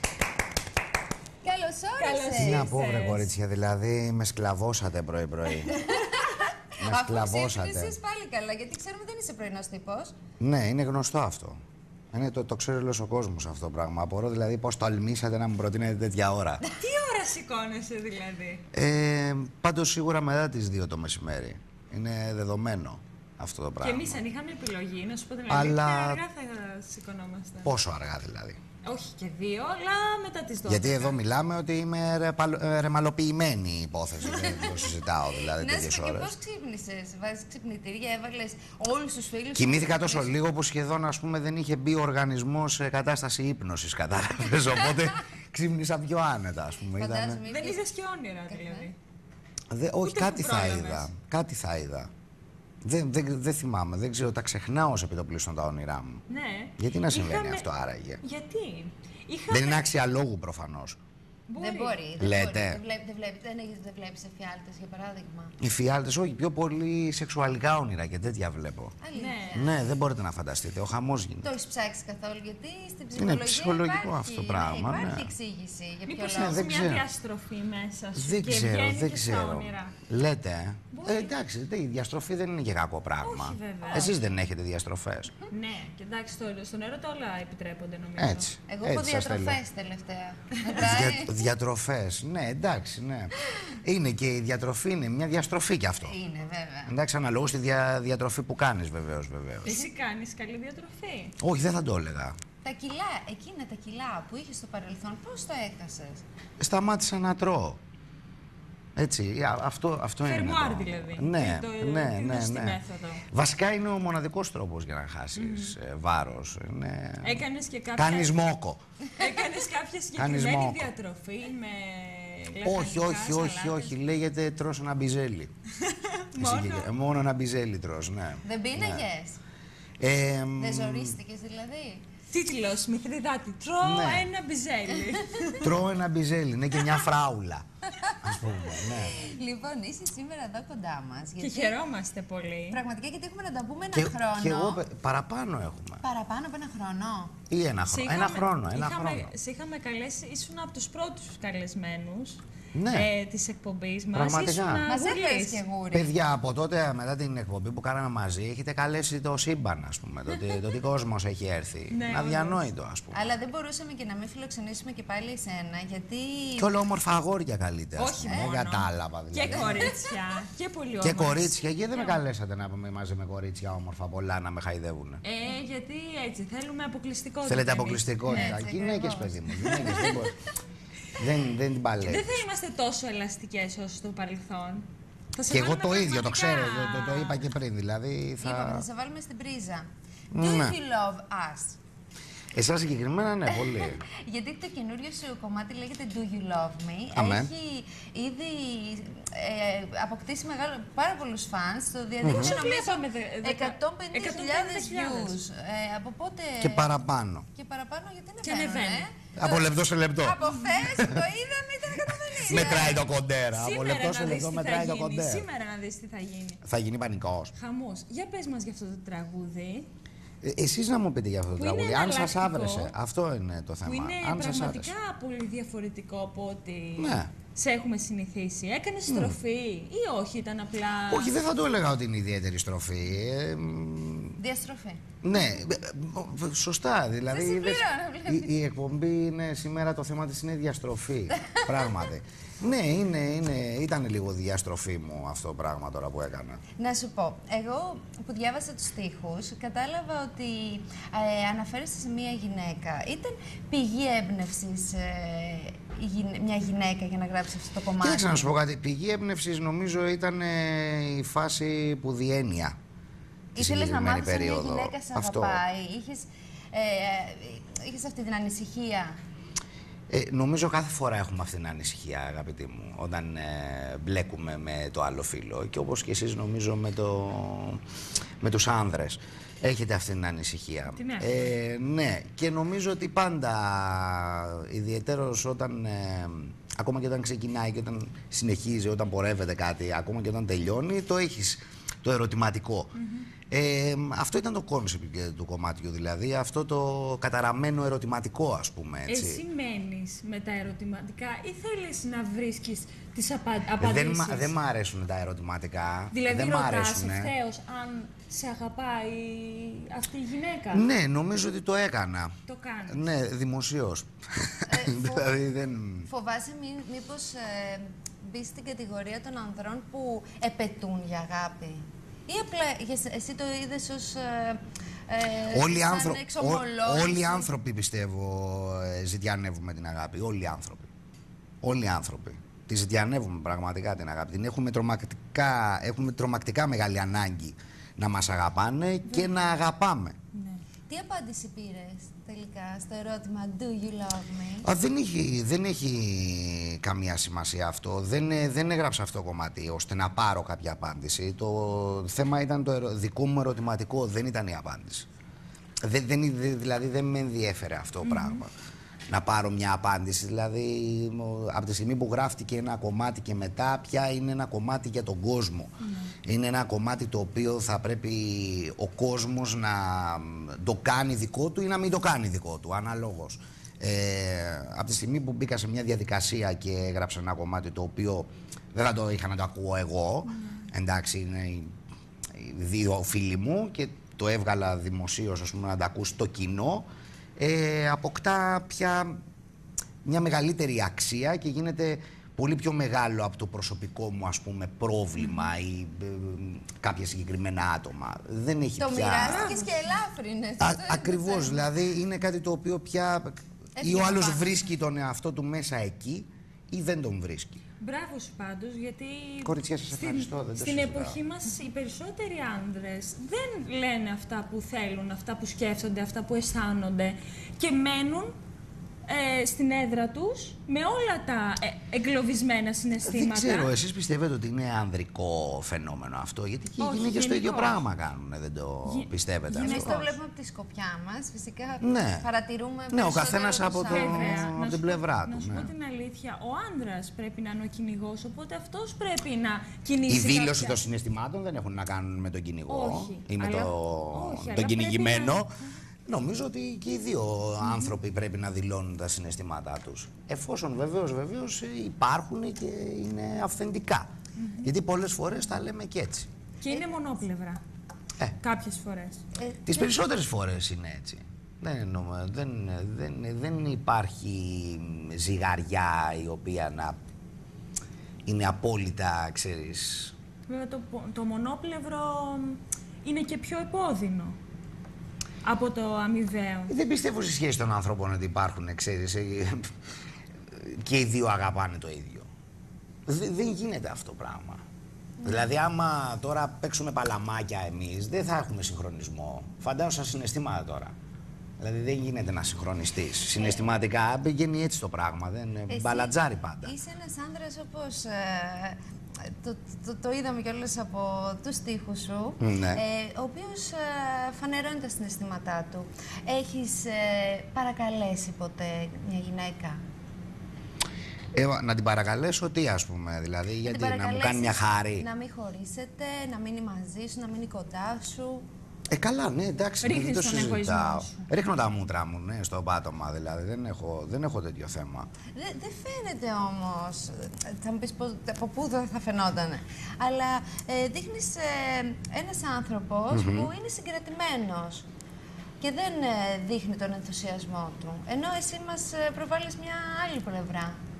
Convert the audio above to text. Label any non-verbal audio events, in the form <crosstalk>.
Καλώς όρισες. Τι να πω, ήρθες. βρε κορίτσια, δηλαδή με σκλαβώσατε πρωί-πρωί. <laughs> με Αφού σκλαβώσατε. ξύπνησες πάλι καλά, γιατί ξέρουμε δεν είσαι πρωινός τύπος. Ναι, είναι γνωστό αυτό. Είναι, το, το ξέρει όλος ο κόσμος αυτό το πράγμα. Απορώ δηλαδή πώς τολμήσατε να μου προτείνετε τέτοια ώρα. <laughs> Τι ώρα σηκώνεσαι δηλαδή; ε, Πάντως σίγουρα μετά τις 2 το μεσημέρι. Είναι δεδομένο αυτό το Και πράγμα. εμεί αν είχαμε επιλογή, να σου πω δηλαδή, Αλλά- πιο αργά θα σηκωνόμαστε. Πόσο αργά δηλαδή. Όχι και δύο, αλλά μετά τις 12. Γιατί εδώ μιλάμε ότι είμαι ρεπαλ- ε, ρεμαλοποιημένη η υπόθεση. δεν το συζητάω δηλαδή Να σου τέτοιε πω και ώρες. πώς ξύπνησες. Βάζεις ξυπνητήρια, έβαλες όλους τους φίλους. Κοιμήθηκα σου. τόσο λίγο που σχεδόν ας πούμε, δεν είχε μπει ο οργανισμό σε κατάσταση ύπνωσης. Κατάλαβες. <laughs> Οπότε ξύπνησα πιο άνετα, ας πούμε. Ήτανε- Φαντάζομαι. Δεν είχες- είδε και όνειρα δηλαδή. Δε, όχι, Ούτε κάτι που θα πρόλαβες. είδα. Κάτι θα είδα. Δεν, δεν, δεν θυμάμαι, δεν ξέρω, τα ξεχνάω σε επιτοπλίστων τα όνειρά μου. Ναι. Γιατί να συμβαίνει Είχαμε- αυτό άραγε; Γιατί; Είχαμε... Δεν είναι άξια λόγου προφανώς. Δεν μπορεί. Δεν Λέτε. Μπορεί. Δεν, βλέπει, δεν, βλέπει, δεν, έχεις- δεν βλέπεις εφιάλτες, για παράδειγμα. Οι φιάλτε, όχι, πιο πολύ σεξουαλικά όνειρα και τέτοια βλέπω. Αλήθεια. Ναι. Ναι, δεν μπορείτε να φανταστείτε. Ο χαμός Το γίνεται. έχεις ψάξει καθόλου, γιατί στην ψυχολογία ψυχολογικό υπάρχει, αυτό το πράγμα, Ναι, υπάρχει ναι. εξήγηση για ποιο Μήπως λόγο. έχει δεν μια ξέρω. διαστροφή μέσα σου Δεν και ξέρω, βγαίνει δεν και στα ξέρω. όνειρα. Λέτε, ε; Μπορεί. ε. Εντάξει, δε, η διαστροφή δεν είναι και κακό πράγμα. Όχι, βέβαια. Εσείς δεν έχετε διαστροφές. Ναι, και εντάξει, στο, στον έρωτα όλα επιτρέπονται νομίζω. Έτσι. Εγώ έχω έτσι σας τα λέω. διατροφές τελευταία. <laughs> Μετράει. Δια, διατροφές. Ναι, εντάξει, ναι. Είναι και η διατροφή, είναι μια διαστροφή κι αυτό. Είναι βέβαια. Εντάξει, αναλόγως στη δια, διατροφή που κάνεις βεβαίως, βεβαίως. Εσύ κάνεις καλή διατροφή. Όχι, δεν θα το έλεγα. Τα κιλά, εκείνα τα κιλά που είχες στο παρελθόν, πώς τα έχασες. Σταμάτησα να τρώω. Έτσι, α- αυτό, αυτό είναι. Φερμουάρ το- δηλαδή. Ναι, Το- ναι, τη ναι, γνωστή ναι. μέθοδο. Βασικά είναι ο μοναδικός τρόπος για να χάσεις ε, βάρος. Είναι... Έκανες και κάποια... Κάνεις μόκο. Έκανες κάποια Κάνεις συγκεκριμένη μόκο. διατροφή με όχι, όχι, όχι, όχι. Λέγεται τρως ένα μπιζέλι. <laughs> Μόνο; Συγκεκρι- Μόνο ένα μπιζέλι τρως, ναι. Δεν πίναγες; Ε, μ, Δεν ζορίστηκες δηλαδή; Τίτλος, Μηθριδάτη, τρώω Ναι. ένα μπιζέλι. τρώω ένα μπιζέλι, είναι και μια φράουλα. <laughs> Ας πούμε, ναι. Λοιπόν, είσαι σήμερα εδώ κοντά μας. και Γιατί... χαιρόμαστε πολύ. Πραγματικά γιατί έχουμε να τα πούμε ένα Και, χρόνο. και εγώ πε- παραπάνω έχουμε. Παραπάνω από ένα χρόνο. Ή ένα Σε χρόνο. είχαμε- Ένα χρόνο, ένα είχαμε, χρόνο. Σε είχαμε καλέσει, ήσουν από τους πρώτους καλεσμένους Ναι. ε, της εκπομπής μας. Πραγματικά. Ήσουν Μας γουρλής. έφερες και γούρι. Παιδιά, από τότε μετά την εκπομπή που κάναμε μαζί, έχετε καλέσει το σύμπαν, ας πούμε. το, τι- το τι κόσμος έχει έρθει. Ναι, Είναι αδιανόητο, ας πούμε. Αλλά δεν μπορούσαμε και να μην φιλοξενήσουμε και πάλι εσένα, γιατί. Και όλα όμορφα αγόρια καλείτε, ας Όχι πούμε. μόνο. Για τα άλλα, Και δηλαδή. κορίτσια. και πολύ Και όμορφες. κορίτσια, γιατί δεν με καλέσατε να πούμε μαζί με κορίτσια όμορφα πολλά να με χαϊδεύουν. Ε, γιατί έτσι, θέλουμε αποκλειστικότητα. Θέλετε εμείς. αποκλειστικότητα. Έτσι, Γυναίκες, ακριβώς. παιδί μου. <laughs> Γυναίκες, δεν, μπορεί. δεν, δεν την παλεύεις. Δεν θα είμαστε τόσο ελαστικές όσο στο παρελθόν. Θα σε Και εγώ βάλουμε το ίδιο, το πραγματικά- ξέρω, το, το είπα και πριν. Δηλαδή Είπαμε, θα θα. σε βάλουμε στην πρίζα. Do Ναι. you love us? Εσάς συγκεκριμένα, ναι, πολύ. <laughs> Γιατί το καινούριο σου κομμάτι λέγεται Do You Love Me. Αμέ. Έχει ήδη ε, αποκτήσει μεγάλο, πάρα πολλούς φανς. Στο διαδίκτυο Πόσο νομίζω βλέπαμε, δε- δεκα- 150.000 views. Ε, από πότε... και παραπάνω. Και παραπάνω γιατί είναι Και ανεβαίνει. Από λεπτό σε λεπτό. Από χθες το είδαμε ήταν 150. <laughs> Μετράει το κοντέρα. Από Σήμερα λεπτό σε να δεις λεπτό τι θα μετράει το γίνει. κοντέρα. Σήμερα να δεις τι θα γίνει. Θα γίνει πανικός. Χαμός. Για πες μας για αυτό το τραγούδι. Εσείς να μου πείτε για αυτό το Που είναι τραγούδι. Αν σας εναλλακτικό. άβρεσε. Αυτό είναι το θέμα. Που είναι Αν σας πραγματικά άρεσε. πολύ διαφορετικό από ό,τι Ναι. σε έχουμε συνηθίσει. Έκανε στροφή ή όχι, ήταν απλά. Όχι, δεν θα το έλεγα ότι είναι ιδιαίτερη στροφή. Ε, μ, Διαστροφή. ναι, ε, ε, σωστά. Δηλαδή, Δεν είδες, συμπληρώνω, η, η εκπομπή είναι σήμερα το θέμα της είναι διαστροφή. <laughs> πράγματι. Ναι, είναι, είναι, ήταν λίγο διαστροφή μου αυτό το πράγμα τώρα που έκανα. Να σου πω, εγώ που διάβασα τους στίχους, κατάλαβα ότι ε, αναφέρεσαι σε μία γυναίκα. Ήταν πηγή έμπνευσης ε, η γυ- μια γυναίκα για να γράψει αυτό το κομμάτι; Κοίταξε να σου πω κάτι. Πηγή έμπνευσης νομίζω ήταν ε, η φάση που διένεια. τη Ήθελες να συγκεκριμένη μάθεις αν μια περίοδο. γυναίκα σε Αυτό. αγαπάει; Είχες, ε, ε, είχες αυτή την ανησυχία; Ε, νομίζω κάθε φορά έχουμε αυτήν την ανησυχία, αγαπητοί μου, όταν ε, μπλέκουμε με το άλλο φίλο. Και όπως και εσείς νομίζω με, το, με τους άνδρες. Έχετε αυτήν την ανησυχία. Την έχω. Ε, ναι, και νομίζω ότι πάντα, ιδιαίτερος όταν, ε, ακόμα και όταν ξεκινάει και όταν συνεχίζει, όταν πορεύεται κάτι, ακόμα και όταν τελειώνει, το έχεις το ερωτηματικο Ε, αυτό ήταν το κόνσεπτ και του κομμάτιου, δηλαδή αυτό το καταραμένο ερωτηματικό, ας πούμε, έτσι. Εσύ μένεις με τα ερωτηματικά ή θέλεις να βρίσκεις τις απα... Ε, απαντήσεις; δεν, μ' δεν μ' αρέσουν τα ερωτηματικά. Δηλαδή δεν μ' ρωτάς αρέσουν. ευθέως αν σε αγαπάει αυτή η γυναίκα; Ναι, νομίζω ότι το έκανα. Το κάνεις; Ναι, δημοσίως. Ε, <laughs> φο- δηλαδή δεν... Φοβάσαι μη, μήπως ε, μπεις στην κατηγορία των ανδρών που επαιτούν για αγάπη; Ή απλά για σε- εσύ το είδες ως ε, ε, Όλοι οι, σαν άνθρω... εξομολόγηση; ό- όλοι οι άνθρωποι πιστεύω ε, ζητιανεύουμε την αγάπη. Όλοι οι άνθρωποι. Όλοι οι άνθρωποι. Τη ζητιανεύουμε πραγματικά την αγάπη. Την έχουμε τρομακτικά, έχουμε τρομακτικά μεγάλη ανάγκη να μας αγαπάνε και να αγαπάμε. Ναι. Τι απάντηση πήρες; Τελικά στο ερώτημα Do you love me? Α, δεν, έχει, δεν έχει καμία σημασία αυτό. Δεν, ε, δεν έγραψα αυτό το κομμάτι ώστε να πάρω κάποια απάντηση. Το θέμα ήταν το ερω- δικό μου ερωτηματικό, δεν ήταν η απάντηση. Δεν, δεν, είναι- δηλαδή δεν με ενδιέφερε αυτό το πράγμα. Να πάρω μια απάντηση. Δηλαδή, μ, από τη στιγμή που γράφτηκε ένα κομμάτι και μετά, πια είναι ένα κομμάτι για τον κόσμο. Είναι ένα κομμάτι το οποίο θα πρέπει ο κόσμος να μ, το κάνει δικό του ή να μην το κάνει δικό του, αναλόγως. Ε, από τη στιγμή που μπήκα σε μια διαδικασία και έγραψα ένα κομμάτι το οποίο δεν θα το είχα να το ακούω εγώ, εντάξει, είναι οι- οι δύο φίλοι μου και το έβγαλα δημοσίως ας πούμε, να τα ακούσει το κοινό, ε, αποκτά πια μια μεγαλύτερη αξία και γίνεται πολύ πιο μεγάλο από το προσωπικό μου ας πούμε πρόβλημα ή ε, κάποια συγκεκριμένα άτομα. Δεν έχει Το πια... μοιράστηκες και ελάφρυνες. Α, Αυτό είναι το ακριβώς, θέμα. δηλαδή είναι κάτι το οποίο πια ή Έφυγε ο άλλος πάνω. βρίσκει τον εαυτό του μέσα εκεί ή δεν τον βρίσκει. Μπράβο σου πάντως, γιατί Κοριτσιά, σας στην, ευχαριστώ, δεν το στην συζητάω. εποχή μας οι περισσότεροι άνδρες δεν λένε αυτά που θέλουν, αυτά που σκέφτονται, αυτά που αισθάνονται και μένουν ε, στην έδρα τους με όλα τα ε, εγκλωβισμένα Δεν συναισθήματα. ξέρω, εσείς πιστεύετε ότι είναι ανδρικό φαινόμενο αυτό, γιατί και οι Όχι, γυναίκες το ίδιο γενικώς. πράγμα κάνουν, δεν το Γι- πιστεύετε Εμείς αυτό; το βλέπουμε από τη σκοπιά μας. Φυσικά Ναι. παρατηρούμε Ναι, ο περισσότερο καθένας από τους το- άντρες. Βέβαια, από να την σου πλευρά πω, του, Να σου ναι. πω την αλήθεια, ο άνδρας πρέπει να είναι ο κυνηγός, οπότε αυτός πρέπει να κυνηγήσει. Η δήλωση κάποια- των συναισθημάτων δεν έχουν να κάνουν με τον κυνηγό Όχι, ή με αλλά- το, όχι, αλλά τον πρέπει κυνηγημένο. να- Νομίζω ότι και οι δύο άνθρωποι πρέπει να δηλώνουν τα συναισθήματά τους. Εφόσον βεβαίως, βεβαίως ε, υπάρχουν και είναι αυθεντικά. Γιατί πολλές φορές τα λέμε και έτσι. Και είναι μονόπλευρα. Ε. Κάποιες φορές. Ε, Τις περισσότερες φορές είναι έτσι. Δεν, νομ- δεν, δεν, δεν υπάρχει ζυγαριά η οποία να είναι απόλυτα, ξέρεις... Βέβαια το, πο- το μονόπλευρο είναι και πιο επώδυνο από το αμοιβαίο. Δεν πιστεύω στη σχέση των ανθρώπων ότι υπάρχουν, ξέρεις, ε, και οι δύο αγαπάνε το ίδιο. Δε- δεν γίνεται αυτό το πράγμα. Δηλαδή, άμα τώρα παίξουμε παλαμάκια εμείς, δεν θα έχουμε συγχρονισμό. Φαντάζομαι σαν συναισθήματα τώρα. Δηλαδή, δεν γίνεται να συγχρονιστείς. Συναισθηματικά πηγαίνει έτσι το πράγμα. Δεν Εσύ μπαλατζάρι πάντα. Είσαι ένας άνδρας όπως ε, το, το, το είδαμε κιόλας από τους στίχους σου, Ναι. ε, ο οποίος ε, φανερώνει τα συναισθήματά του. Έχεις ε, παρακαλέσει ποτέ μια γυναίκα; Ε, να την παρακαλέσω τι, ας πούμε, δηλαδή, την γιατί να μου κάνει παρακαλέσεις μια χάρη. Να μην χωρίσετε, να μείνει μαζί σου, να μείνει κοντά σου. Ε, καλά, ναι, εντάξει, Ρίχνεις δεν το τον συζητάω. εγωισμό σου. Ρίχνω τα μούτρα μου, ναι, στο πάτωμα, δηλαδή, δεν έχω, δεν έχω τέτοιο θέμα. Δεν δεν φαίνεται όμως, ε, θα μου πεις πώς, από πού δεν θα φαινόταν, αλλά ε, δείχνεις ε, ένας άνθρωπος που είναι συγκρατημένος και δεν ε, δείχνει τον ενθουσιασμό του. Ενώ εσύ μας ε, προβάλλεις μια άλλη πλευρά.